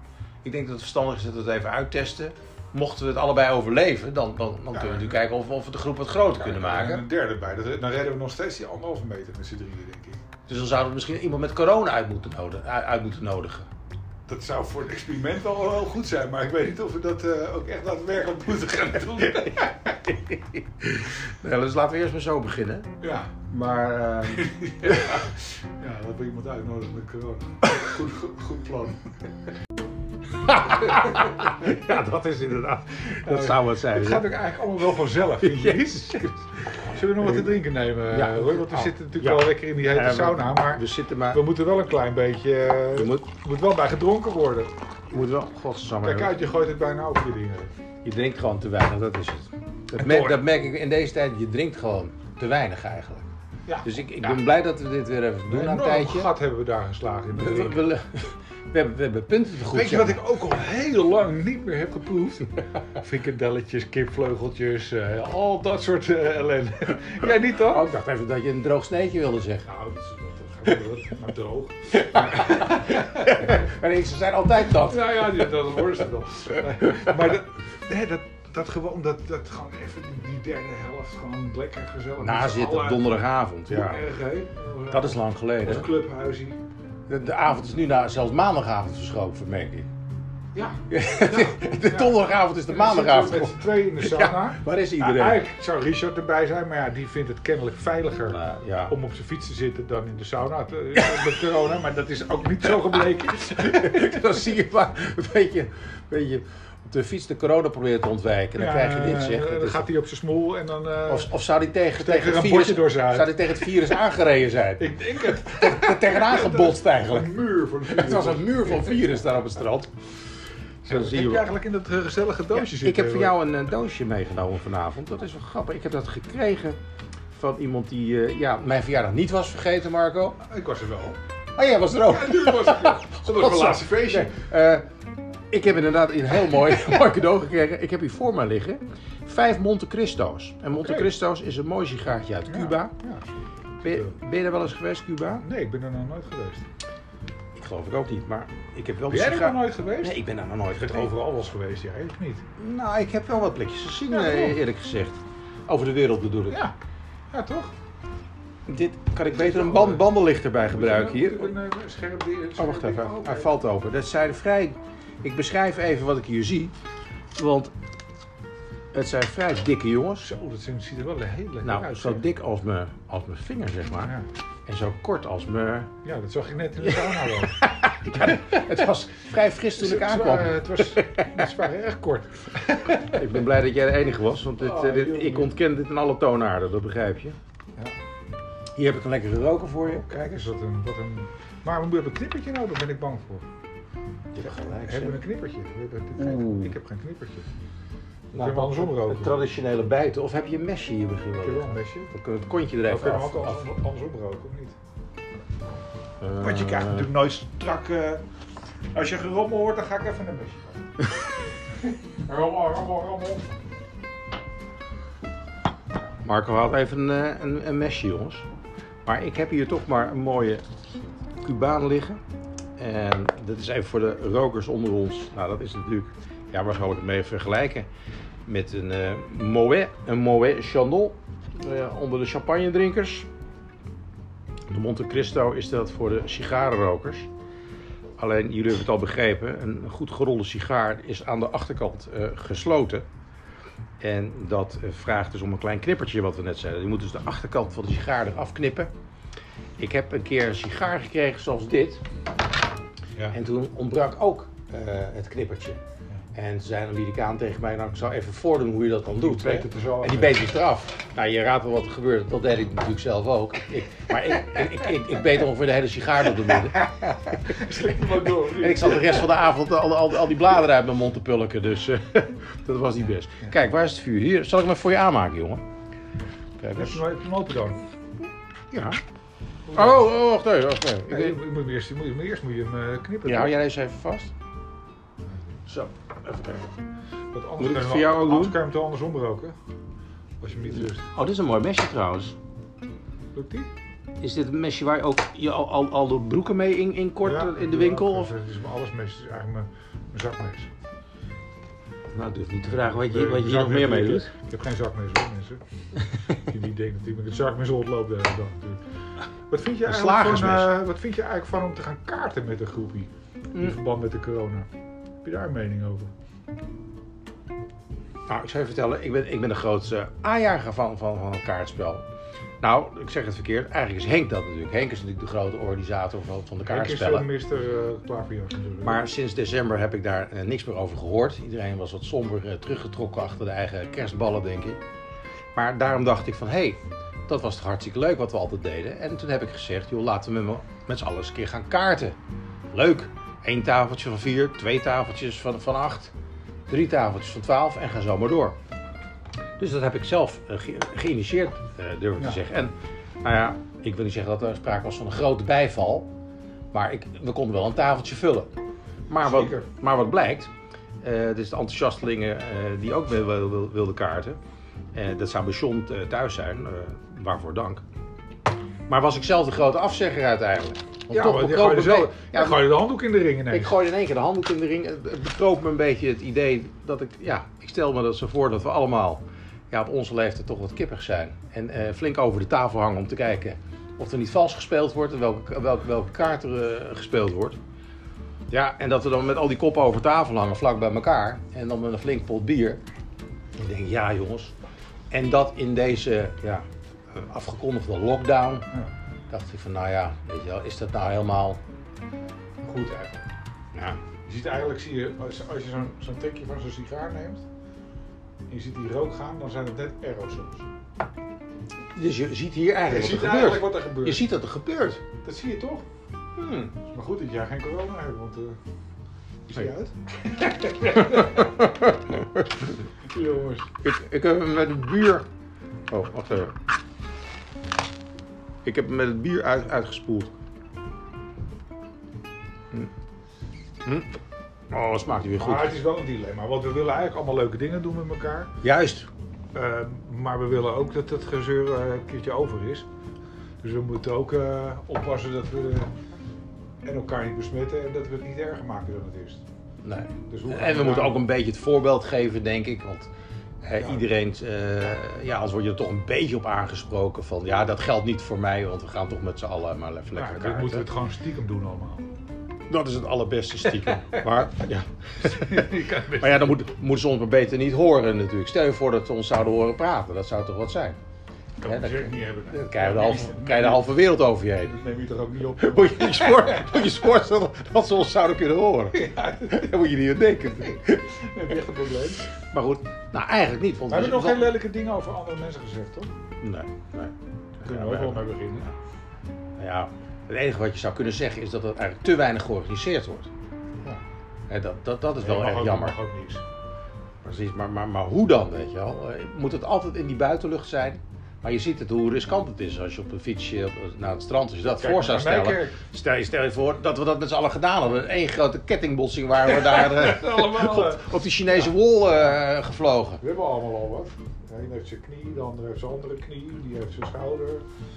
ik denk dat het verstandig is dat we het even uittesten. Mochten we het allebei overleven, dan, dan, dan kunnen we natuurlijk kijken of, of we de groep wat groter kunnen En maken. een derde bij. Dat, dan redden we nog steeds die anderhalve meter met z'n drieën, denk ik. Dus dan zouden we misschien iemand met corona uit moeten, noden, uit uit moeten nodigen. Dat zou voor het experiment wel heel goed zijn, maar ik weet niet of we dat eh, ook echt daadwerkelijk moeten gaan doen. Nou, dus laten we eerst maar zo beginnen. Ja, Maar eh, ja dat we iemand uitnodigen met corona. Goed, goed, goed plan. ja, dat is inderdaad. dus Dat zou wat zijn. Eh, Het gaat ook eigenlijk allemaal wel vanzelf. vind je? Jezus Zullen we nog wat te drinken nemen? Ja. Ja, want we Oh. zitten natuurlijk Ja. wel lekker in die hete sauna, maar We zitten maar. we moeten wel een klein beetje. eh, Je moet, er moet wel bij gedronken worden. je moet wel. Godsamme. Kijk uit, je gooit het bijna over je dingen. Je drinkt gewoon te weinig, dat is het. Dat merk, dat merk ik in deze tijd. Je drinkt gewoon te weinig eigenlijk. Ja. Dus ik, ik Ja. ben blij dat we dit weer even doen na nou een enorm tijdje. gat hebben we daar geslagen in de We, we, drink. we- we hebben, we hebben punten te goed. Weet je wat ik ook al heel lang niet meer heb geproefd? Frikandelletjes, kipvleugeltjes, eh, al dat soort eh, ellende. Jij niet toch? Oh, ik dacht even dat je een droog sneetje wilde zeggen. Nou, dat is- dat gaat wel, maar droog. Maar nee, ze zijn altijd dat. Nou ja, die- dat worden ze dan. Maar dat, nee, dat, dat gewoon, dat, dat gewoon even die, die derde helft gewoon lekker gezellig. Na zit op donder. donderdagavond. Ja. Ja. Dat is lang Ons geleden. clubhuisje. De, de avond is nu naar, zelfs maandagavond verschoven, merk ik. Ja. De donderdagavond is de maandagavond. Met z'n tweeën in de sauna. Waar is Nou, iedereen? eigenlijk zou Richard erbij zijn, maar ja, die vindt het kennelijk veiliger Nou, ja. om op zijn fiets te zitten dan in de sauna te- met corona. Maar dat is ook niet zo gebleken. Dan zie je maar een beetje, een beetje op de fiets de corona proberen te ontwijken. Dan Ja, krijg je dit zeg. Dat eh, Dan is- gaat hij op zijn smoel en dan... eh, Of, of zou die tegen, tegen, een het bordje virus, door zijn huid. zou die tegen het virus aangereden zijn? ik denk het. Er tegenaan gebotst eigenlijk. Een muur voor de Het was een muur van virus daar op het strand. Zo Heb zie je je. eigenlijk in dat eh, gezellige doosje zitten? Ik heb voor jou een, eh, doosje meegenomen vanavond. Dat is wel grappig. Ik heb dat gekregen van iemand die eh, ja, mijn verjaardag niet was vergeten, Marco. Ik was er wel. Oh, jij was er ook. Ja, natuurlijk was ik er. Dat was mijn laatste feestje. Eh, ik heb inderdaad een heel mooi, mooi cadeau gekregen. Ik heb hier voor mij liggen vijf Monte Cristo's. En Monte Oké. Cristo's is een mooi sigaartje uit Cuba. Ja. Ben, je- ben je daar wel eens geweest, Cuba? Nee, ik ben er nog nooit geweest. Ik geloof ik ook niet. Maar ik heb wel Ben de jij er sigaar- nog nooit geweest? Nee, ik ben daar nog Ik nooit ben geweest. overal was geweest, ja, ik niet. Nou, ik heb wel wat plekjes gezien, Ja, eh, toch? eerlijk gezegd. Over de wereld bedoel ik. Ja, ja toch? Dit kan ik beter een eh, band, bandenlicht erbij gebruiken Moet je hier. nou- Een, eh, scherp die- een Oh, scherp wacht ding- even. Oh, Hij oké. valt open. Dat zijn vrij... Ik beschrijf even wat ik hier zie. Want het zijn vrij dikke jongens. Zo, dat ziet er wel heel lekker Nou, uit. zo zeg. dik als mijn, als mijn vinger, zeg maar. Ja. En zo kort als mijn... ja, dat zag ik net in de sauna wel. Het was vrij fris toen ik Het aankwam. waren- Het was, het waren erg kort. Ik ben blij dat jij de enige was, want dit, Oh, eh, dit- jongen. ik ontken dit in alle toonaarden, dat begrijp je. Ja. Hier heb ik een lekkere roker voor je. Kijk eens, wat een, wat een... Maar we hebben een knippertje nodig, daar ben ik bang voor. Je hebt We gelijk. hebben een knippertje. We hebben geen- Oeh. ik heb geen knippertje. kunnen we andersom roken. Het Nou, traditionele bijten, of heb je een mesje hier misschien Ik wel? heb wel liggen? een mesje. Dan kunnen we het kontje er We even Oh, kunnen af. ook anders- andersom roken, of niet? Eh, Want je krijgt natuurlijk nooit strak... eh, als je gerommel hoort, dan ga ik even een mesje pakken. rommel, rommel, rommel. Marco haalt even een, eh, een, een mesje, jongens. Maar ik heb hier toch maar een mooie Cubaan liggen. En dat is even voor de rokers onder ons. Nou, dat is natuurlijk... Ja, waar zal ik het mee vergelijken? Met een eh Moet, een Moet Chandon eh, onder de champagne drinkers. De Monte Cristo is dat voor de sigarenrokers. Alleen, jullie hebben het al begrepen, een goed gerolde sigaar is aan de achterkant eh, gesloten. En dat eh, vraagt dus om een klein knippertje, wat we net zeiden. Je moet dus de achterkant van de sigaar eraf knippen. Ik heb een keer een sigaar gekregen zoals dit. Ja. En toen ontbrak ook eh, het knippertje. En toen zei een Amerikaan tegen mij, nou ik zou even voordoen hoe je dat dan doet. beet hè. het er zo af, en die hè. beet het eraf. Nou je raadt wel wat er gebeurt, dat deed ik natuurlijk zelf ook. Ik, maar ik, ik, ik, ik, ik beet ongeveer de hele sigaar door de midden. Slik maar door. En ik zat de rest van de avond al, al, al die bladeren uit mijn mond te pulken, dus eh, dat was niet best. Kijk, waar is het vuur? Hier, zal ik hem even voor je aanmaken, jongen? Kijk Heb eens. je nooit een open dan? Ja. Oh, oh, wacht even, wacht even. Nee, je Ik- moet hem eerst, je moet hem, eerst moet je hem eh, knippen. Ja, toch? hou jij deze even vast? Zo, even kijken. Want anders Moet ik kan het je voor wel- jou ook anders doen? kan je hem toch andersom roken. Als je hem niet rust. Oh, dit is een mooi mesje trouwens. Lukt die? Is dit een mesje waar je ook je al, al, al de broeken mee in, in kort Ja, in de winkel? ja, Of? Het is mijn allesmes, het is eigenlijk mijn, mijn zakmes. Nou, durf niet te vragen wat Eh, je, wat je mijn hier nog zakmes meer mee doe ik- doet. Ik heb geen zakmes hoor, mensen. Die niet denken dat ik met het zakmes rondloop de hele dag natuurlijk. Wat vind, je Een eigenlijk van, slagersmes. eh, wat vind je eigenlijk van om te gaan kaarten met een groepie? In Mm. verband met de corona. Heb je daar een mening over? Nou, ik zou je vertellen, ik ben, ik ben de grootste aanjager van, van, van een kaartspel. Nou, ik zeg het verkeerd. Eigenlijk is Henk dat natuurlijk. Henk is natuurlijk de grote organisator van, van de Henk is kaartspellen. zo'n mister uh, klaverjas natuurlijk. Maar sinds december heb ik daar eh, niks meer over gehoord. Iedereen was wat somber eh, teruggetrokken achter de eigen kerstballen, denk ik. Maar daarom dacht ik van, hé, hey, dat was toch hartstikke leuk wat we altijd deden. En toen heb ik gezegd, joh, laten we met, me- met z'n allen eens een keer gaan kaarten. Leuk. Eén tafeltje van vier, twee tafeltjes van, van acht, drie tafeltjes van twaalf en ga zo maar door. Dus dat heb ik zelf eh, ge- geïnitieerd, eh, durf ik Ja. te zeggen. En nou ja, ik wil niet zeggen dat er sprake was van een grote bijval. Maar ik, we konden wel een tafeltje vullen. Maar wat, Zeker. maar wat blijkt, eh dus de enthousiastelingen eh, die ook wel- wel- wel- wilden kaarten, eh, dat zou bij John eh, thuis zijn, eh, waarvoor dank. Maar was ik zelf de grote afzegger uiteindelijk. Want ja, toch, je bekroop gooit er me- zo, ja, dan gooi je de handdoek in de ring ineens. ik gooide in één keer de handdoek in de ring. Het het bekroop me een beetje het idee dat ik, ja, ik stel me dat zo voor dat we allemaal ja, op onze leeftijd toch wat kippig zijn. En eh, flink over de tafel hangen om te kijken of er niet vals gespeeld wordt en welke, welke, welke kaart er eh, gespeeld wordt. Ja, en dat we dan met al die koppen over tafel hangen, vlak bij elkaar. En dan met een flink pot bier. Ik denk, ja jongens. En dat in deze ja, afgekondigde lockdown. Ja. Dacht ik van, nou ja, weet je wel, is dat nou helemaal goed eigenlijk? Ja. Je ziet eigenlijk, zie je, als, als je zo'n zo'n tikje van zo'n sigaar neemt, en je ziet die rook gaan, dan zijn het net aerosols. Dus je ziet hier Je eigenlijk ziet wat er gebeurt. eigenlijk wat er gebeurt. Hmm. Je ziet dat er gebeurt. Dat zie je toch? Het is maar goed dat jij geen corona hebt, want... eh zie je Nee. uit? Jongens. Ik, ik heb hem met het bier... Oh, wacht even. Ik heb hem met het bier uit, uitgespoeld. Hm. Hm. Oh, dat smaakt weer goed. Maar het is wel een dilemma, want we willen eigenlijk allemaal leuke dingen doen met elkaar. Juist. eh, maar we willen ook dat dat gezeur eh, een keertje over is. Dus we moeten ook eh, oppassen dat we en elkaar niet besmetten en dat we het niet erger maken dan het is. Nee. Dus hoe gaan En we daar- moeten ook een beetje het voorbeeld geven, denk ik. Want eh, Ja. iedereen, eh ja, anders word je er toch een beetje op aangesproken van... ja, dat geldt niet voor mij, want we gaan toch met z'n allen maar even Ja, lekker dit kaarten. moeten we het gewoon stiekem doen allemaal. Dat is het allerbeste stiekem. maar, ja. Je kan het best- maar ja, dan moet- moeten ze ons maar beter niet horen natuurlijk. Stel je voor dat ze ons zouden horen praten, dat zou toch wat zijn? kan hè, het dat- zeker niet hebben. Dan krijg je de halve, krijg je de halve wereld over je heen. Dat neem je toch ook niet op. Moet je je sport, moet je sport dat, dat ze ons zouden kunnen horen. Dan moet je niet aan denken. Dan heb je echt een probleem. Maar goed, nou eigenlijk niet. Want We hebben we- nog geen lelijke dingen over andere mensen gezegd, toch? Nee, nee. Daar kunnen Ja, we we- ook wel mee beginnen. Nou ja, het enige wat je zou kunnen zeggen is dat er eigenlijk te weinig georganiseerd wordt. Ja. En dat, dat, dat is Nee, wel mag erg ook- jammer. Mag ook niks. Precies, maar, maar, maar hoe dan, weet je wel? Eh, Moet het altijd in die buitenlucht zijn? Maar je ziet het hoe riskant het is als je op een fietsje op- naar het strand, als je dat Kijk voor maar zou naar mijn stellen. kerk. Stel je, stel je voor dat we dat met z'n allen gedaan hadden. Eén grote kettingbotsing waren we daar eh, Allemaal. eh, op die Chinese wol eh, gevlogen. We hebben allemaal al wat. De een heeft zijn knie, de ander heeft zijn andere knie, die heeft zijn schouder,